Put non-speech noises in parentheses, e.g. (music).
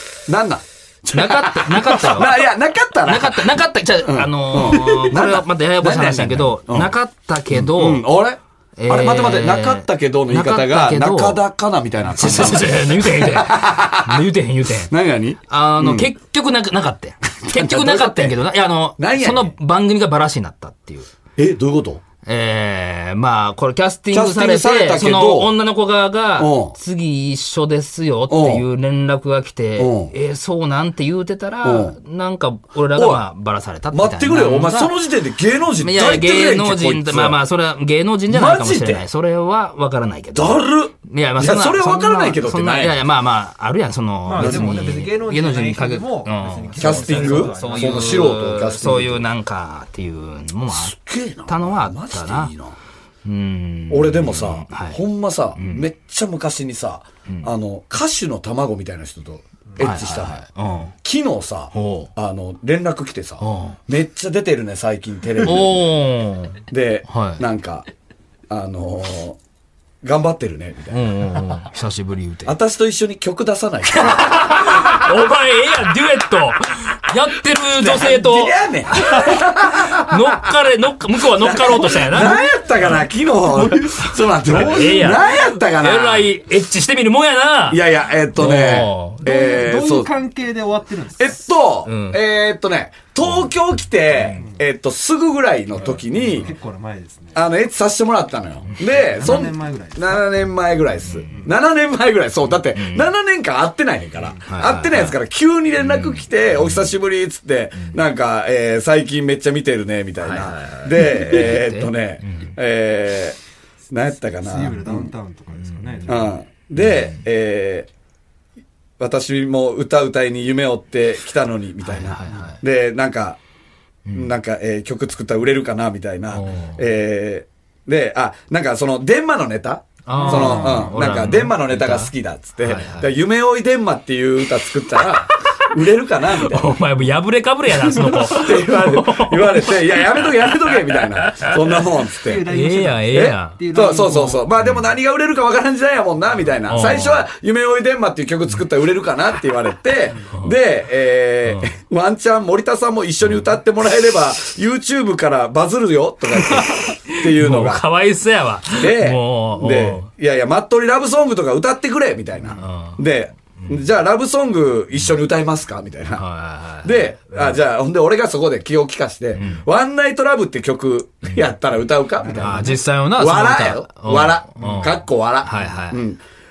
なんなんなか (laughs) った、なかったよ。ないや、なかったら。なかった、なかった、じゃあ、あのー、これはまたややこしい話だけど、なんだなかったけど、うん、あれえーあれ、待って待って、なかったけどの言い方なかったが、けど中田かなみたいなち感ょじちょなの。ちょ言うてへん、 (laughs) 言うてへん。言うてへん、言うてへん。何何あの、結局なく、なかったよ。 (laughs) 結局なかったんやけどな。いや、あのなんやね、んその番組がバラシになったっていう。え、どういうことええまあ、これキャスティングされて、キャスティングされたけそどの女の子側がうん、次一緒ですよっていう連絡が来て、うんえーそうなんて言うてたらう、なんか俺らがまあバラされたみたいな。待ってくれよ。お前、その時点で芸能人いや、大体芸能人って、まあまあ。あ、それは芸能人じゃないかもしれマジなでい。それは分からないけど。だるいや、まあ、いやんなそれは分からないけどってそんないいやいや、まあまあ、あるやん、その、まあでもね別に芸能人芸能人にじゃない人限でるも別にうんキャスティングそうそいの素人をう、キャスティングそういうなんかっていうのもあすっげえな。たのはあマっジたでないい。な。うん。俺でもさ、はいほんまさ、めっちゃ昔にさ、あの、歌手の卵みたいな人とエッチしたのよ。うん。昨日さ、ほあの、連絡来てさほ、めっちゃ出てるね、最近テレビに。おー。で、はいなんか、あのー頑張ってるね、みたいな。うんうんうん。久しぶり言うて。私と一緒に曲出さないかお前、ええやん、デュエットやってる (laughs) 女性と、いやねん。乗っかれ、乗っか、向こうは乗っかろうとしたんやな。何やった (laughs) かな、昨日。ちょっと待って、ええやん何やったかな。えらい、エッチしてみるもんやな。いやいや、えっとねおー、えどうー、いそうう関係で終わってるんですかえっと、んえーっとね、東京来て、えっと、すぐぐらいの時に、結構な前ですね。あの、エッチさせてもらったのよ。で、そん、 7年前ぐらいです7年前ぐらいです。7年前ぐらい。そう。だって、7年間会ってないねんから。はい会ってないやつから急に連絡来て、お久しぶりっつって、なんか、えー最近めっちゃ見てるね、みたいな。で、えーっとね、えー、何やったかな。水曜日のダウンタウンとかですかね。うん、で、えー私も歌歌いに夢を追ってきたのに、みたいな。はいはいはで、なんか、なんか、えー曲作ったら売れるかな、みたいなおー。えーで、あ、なんかその、電話のネタそあーの、うん、俺なんらのか、電話のネタが好きだ、っつって。はいはいだから夢追い電話っていう歌作ったら、売れるかな、みたいな。お前も破れかぶれやな、その子。って言われ言われて、いや、やめとけ、やめとけ、みたいな。そんなもん、っつ (laughs) って。ええやん、ええやていうそライうンそうそうそう。まあでも何が売れるか分からん時代やもんな、みたいなう。ん。最初は、夢追い電話っていう曲作ったら売れるかなって言われて、で、えー、ワンチャン森田さんも一緒に歌ってもらえれば、YouTube からバズるよ、とか言って、っていうんの (laughs) もう、が。かわいそうやわ。でもう、、で、いやいや、マットリラブソングとか歌ってくれ、みたいな。で、じゃあラブソング一緒に歌いますかみたいな。はいで、あ、じゃあ、ほんで俺がそこで気を利かして、ワンナイトラブって曲やったら歌うかみたいな。あ実 (laughs) 際はな、わらやろその歌わらうん。かっこわら。はいはいうん